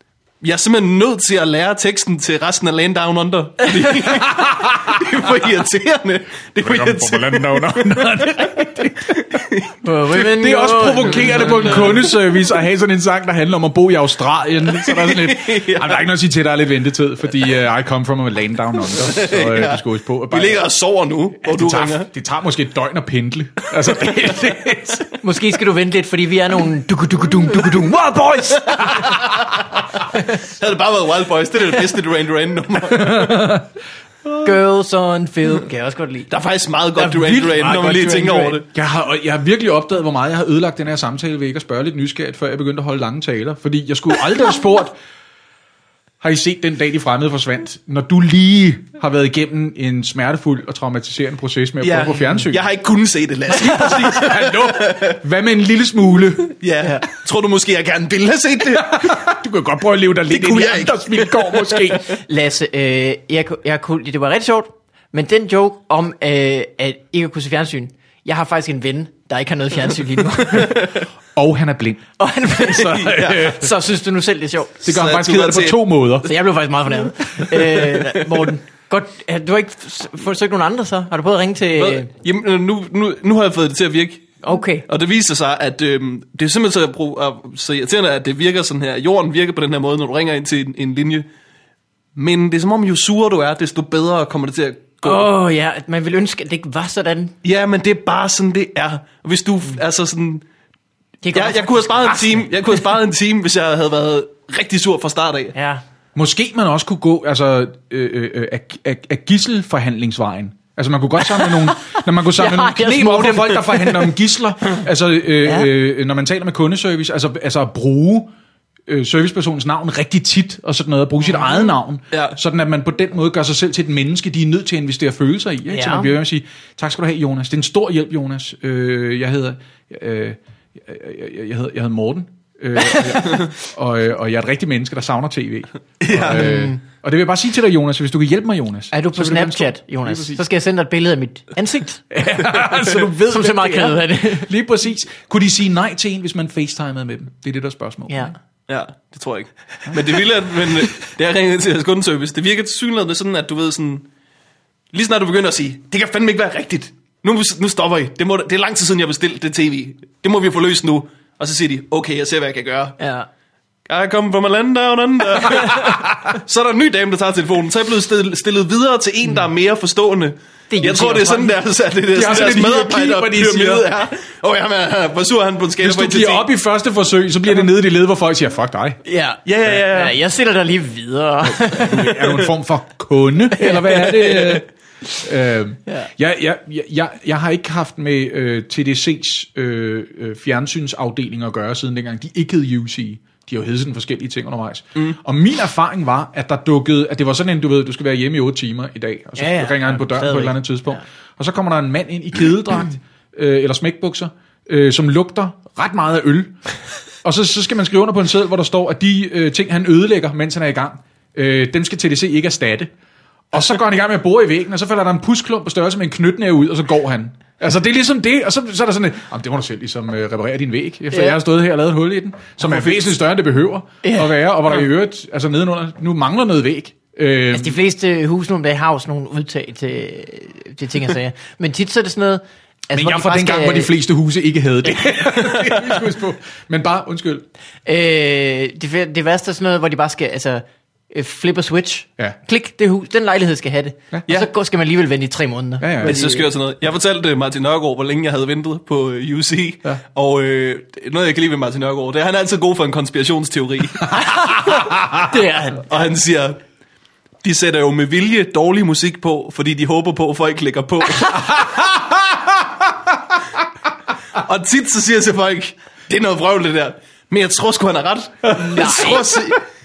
jeg er simpelthen nødt til at lære teksten til resten af Land Down Under. Fordi, det er for irriterende. Det er for irriterende. Women Det er også go- provokerende på en kundeservice at have sådan en sang, der handler om at bo i Australien. Så der er sådan lidt, ja. der er ikke noget at sige til, at der er lidt ventetid, fordi uh, I come from a land down under, så uh, ja. du skal huske på. at Vi Bare, ligger og sover nu, hvor du det, ringer. tager, det tager måske et døgn at pendle. Altså, det, det, Måske skal du vente lidt, fordi vi er nogle dukudukudum, dukudum, wow boys! Havde det bare været Wild Boys, det er det bedste Duran Duran-nummer. Girls on film, kan jeg også godt lide. Der er faktisk meget godt Der er Duran vildt Duran, meget når man godt lige Duran tænker over Duran. det. Jeg har, og jeg har virkelig opdaget, hvor meget jeg har ødelagt den her samtale ved ikke at spørge lidt nysgerrigt, før jeg begyndte at holde lange taler. Fordi jeg skulle aldrig have spurgt, har I set den dag, de fremmede forsvandt, når du lige har været igennem en smertefuld og traumatiserende proces med at prøve på fjernsyn? Jeg har ikke kunnet se det, Lasse. Hallo? Hvad med en lille smule? ja. Tror du måske, jeg gerne ville have set det? Du kan godt prøve at leve dig lidt ind kunne i jeg ikke. andres vilkår, måske. Lasse, øh, jeg, ku- jeg kunne, det var rigtig sjovt, men den joke om øh, at ikke at kunne se fjernsyn, jeg har faktisk en ven, der ikke har noget fjernsyn lige nu. Og han er blind. og han, så, ja. så synes du nu selv, det er sjovt. øh, Det gør Så han faktisk du ked er af det på til- to måder. Så jeg blev faktisk meget fornærmet. øh, Morten, godt, ja, du har ikke s- forsøgt nogen andre så? Har du prøvet at ringe til... Hvad? Jamen, øh, nu, nu, nu har jeg fået det til at virke. Okay. Og det viser sig, at øh, det er simpelthen så, pro- og så irriterende, at det virker sådan her. Jorden virker på den her måde, når du ringer ind til en, en linje. Men det er som om, jo surere du er, desto bedre kommer det til at gå. Åh oh, ja, at man ville ønske, at det ikke var sådan. Ja, men det er bare sådan, det er. Hvis du, altså sådan, Det er jeg, jeg, kunne have Ah. sparet en time, jeg kunne have sparet en time, hvis jeg havde været rigtig sur fra start af. Ja. Måske man også kunne gå altså, øh, øh, af, af, af gisselforhandlingsvejen. Altså man kunne godt samle nogle, når man kunne samle Ja, nogle jeg knep smutter. over det er folk, der forhandler om gisler. Altså øh, Ja. ja. øh, når man taler med kundeservice, altså, altså at bruge øh, servicepersonens navn rigtig tit og sådan noget, at bruge Mm. sit eget navn, Ja. ja. sådan at man på den måde gør sig selv til et menneske, de er nødt til at investere følelser i. Ikke? Ja. Så man bliver ved med at sige, tak skal du have Jonas, det er en stor hjælp Jonas, øh, jeg hedder... Øh, jeg, jeg, jeg, hedder, jeg hedder Morten, øh, og, jeg, og, øh, og jeg er et rigtigt menneske, der savner tv. Og, øh, og det vil jeg bare sige til dig, Jonas, hvis du kan hjælpe mig, Jonas. Er du på så vil det være en stor- Snapchat, Jonas? Lige Så præcis. skal jeg sende dig et billede af mit ansigt. så du ved, Som så hvem meget det er. kan af det. Lige præcis. Kunne de sige nej til en, hvis man facetimede med dem? Det er det, der er spørgsmålet. Ja. Ja, det tror jeg ikke. Men det ville, at men, øh, det har ringet til jeres kundeservice. Det virker tilsyneladende sådan, at du ved sådan... Lige snart du begynder at sige, det kan fandme ikke være rigtigt. Nu, må- nu stopper I. Det, må, det er lang tid siden, jeg bestilte det tv. Det må vi få løst nu. Og så siger de, okay, jeg ser, hvad jeg kan gøre. ja. I come from a land down under. så er der en ny dame, der tager telefonen. Så er jeg blevet stillet, stillet videre til en, der er mere forstående. Det er jeg tror, det er sådan, der, så er altså, det, det er har sådan, sådan deres et hierarki, medarbejder hvor de siger- pyramide er. Åh, oh, jamen, hvor sur er han på en skala Hvis fra du 1 til 10? giver op i første forsøg, så bliver det nede i det led, hvor folk siger, fuck dig. Ja. Ja, ja, ja. ja jeg stiller dig lige videre. Er du en form for kunde, eller hvad er det? Øh, ja. jeg, jeg, jeg, jeg har ikke haft med øh, TDC's øh, øh, fjernsynsafdeling at gøre siden dengang. De ikke hed UC. De har jo heddet sådan forskellige ting undervejs. Mm. Og min erfaring var, at der dukkede, at det var sådan en, du ved, du skal være hjemme i 8 timer i dag, og så Ja, ja, ja. ja. ringer han på døren på et Stadigvæk. eller andet tidspunkt. Ja. Ja. Og så kommer der en mand ind i kededragt, øh, eller smækbukser, øh, som lugter ret meget af øl. Og så, så skal man skrive under på en seddel, hvor der står, at de øh, ting, han ødelægger, mens han er i gang, øh, dem skal TDC ikke erstatte. Og så går han i gang med at bore i væggen, og så falder der en pusklump på størrelse med en knytnæve ud, og så går han. Altså, det er ligesom det, og så, så er der sådan et, "Jamen, det må du selv ligesom øh, reparere din væg, efter Ja. ja. jeg har stået her og lavet et hul i den, som er væsentligt større, end det behøver Ja. at være, og hvor der i øvrigt, altså nedenunder, nu mangler noget væg. Øh, Altså, de fleste huse nu om dagen har jo sådan nogle udtag til, til ting og sager. Men tit så er det sådan noget... Altså, Men jeg er fra bare den gang, hvor de fleste huse ikke havde det. det skal vi huske på. Men bare, undskyld. Øh, det, fæ- det værste er sådan noget, hvor de bare skal... Altså, øh, flip og switch. Ja. Klik, det hus, den lejlighed skal have det. Ja. Og Ja. så går, skal man alligevel vente i tre måneder. Ja, ja. Men så skørt sådan noget. Jeg fortalte øh, Martin Nørgaard, hvor længe jeg havde ventet på øh, UC, ja. og øh, noget, jeg kan lide ved Martin Nørgaard, det er, at han er altid god for en konspirationsteori. Det er han. og han siger, de sætter jo med vilje dårlig musik på, fordi de håber på, at folk klikker på. og tit så siger jeg til folk, det er noget vrøvl det der, men jeg tror sgu, han har ret. Jeg tror, si-